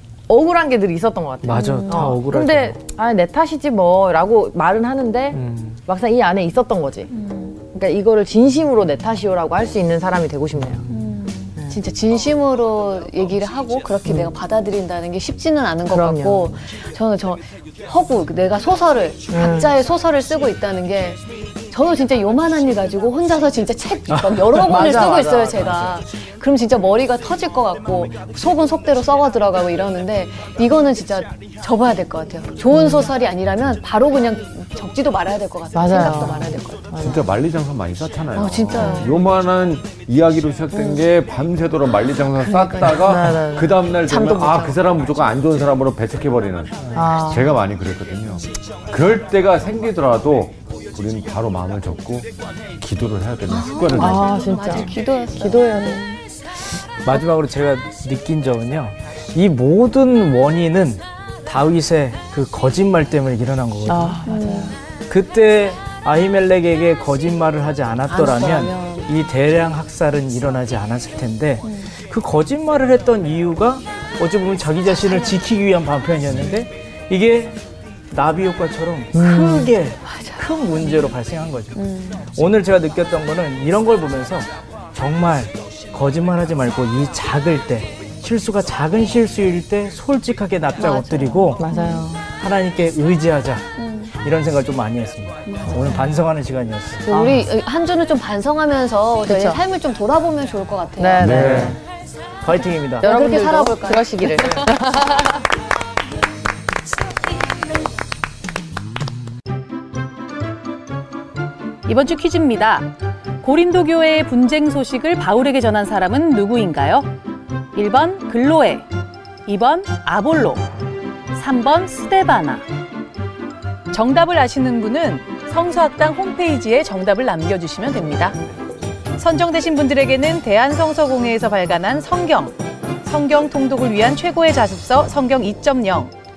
억울한 게 늘 있었던 것 음. 같아요. 맞아. 다 어, 억울할 근데 때. 아, 내 탓이지 뭐라고 말은 하는데 음. 막상 이 안에 있었던 거지. 그러니까 이거를 진심으로 내 탓이요라고 할 수 있는 사람이 되고 싶네요. 진짜 진심으로 얘기를 하고 그렇게 내가 받아들인다는 게 쉽지는 않은 것 음. 그럼요. 같고 저는 저 허구 내가 소설을 음. 각자의 소설을 쓰고 있다는 게 저도 진짜 요만한 일 가지고 혼자서 진짜 책 막 여러 권을 맞아, 쓰고 맞아, 있어요 제가 그럼 진짜 머리가 터질 것 같고 속은 속대로 썩어 들어가고 이러는데 이거는 진짜 접어야 될 것 같아요 음. 좋은 소설이 아니라면 바로 그냥 접지도 말아야 될 것 같아요 맞아요. 생각도 말아야 될 것 같아요 진짜 만리장성 많이 쌌잖아요. 아, 진짜요. 요만한 이야기로 시작된 게 밤새도록 만리장성 쌌다가 그 다음날 되면 아, 그 사람 무조건 안 좋은 사람으로 배척해버리는. 아. 제가 많이 그랬거든요. 그럴 때가 생기더라도 우리는 바로 마음을 접고 기도를 해야 되는 습관을 들여요. 아 진짜 기도였어요 기도해야 돼. 마지막으로 제가 느낀 점은요. 이 모든 원인은 다윗의 그 거짓말 때문에 일어난 거거든요. 아, 그때 아히멜렉에게 거짓말을 하지 않았더라면 이 대량 학살은 일어나지 않았을 텐데 그 거짓말을 했던 이유가 어찌 보면 자기 자신을 지키기 위한 반편이었는데 이게 나비 효과처럼 크게 큰 문제로 발생한 거죠. 오늘 제가 느꼈던 거는 이런 걸 보면서 정말 거짓말하지 말고 이 작을 때 실수가 작은 실수일 때 솔직하게 납작 엎드리고 맞아요. 하나님께 의지하자 이런 생각을 좀 많이 했습니다. 오늘 반성하는 시간이었어요. 아, 우리 한 주는 좀 반성하면서 저희 그쵸. 삶을 좀 돌아보면 좋을 것 같아요. 네, 네. 파이팅입니다. 여러분들도 살아볼까요? 그러시기를. 이번 주 퀴즈입니다. 고린도 교회의 분쟁 소식을 바울에게 전한 사람은 누구인가요? 1번 글로에, 2번 아볼로, 3번 스테바나. 정답을 아시는 분은 성서학당 홈페이지에 정답을 남겨주시면 됩니다. 선정되신 분들에게는 대한성서공회에서 발간한 성경, 성경 통독을 위한 최고의 자습서 성경 2.0,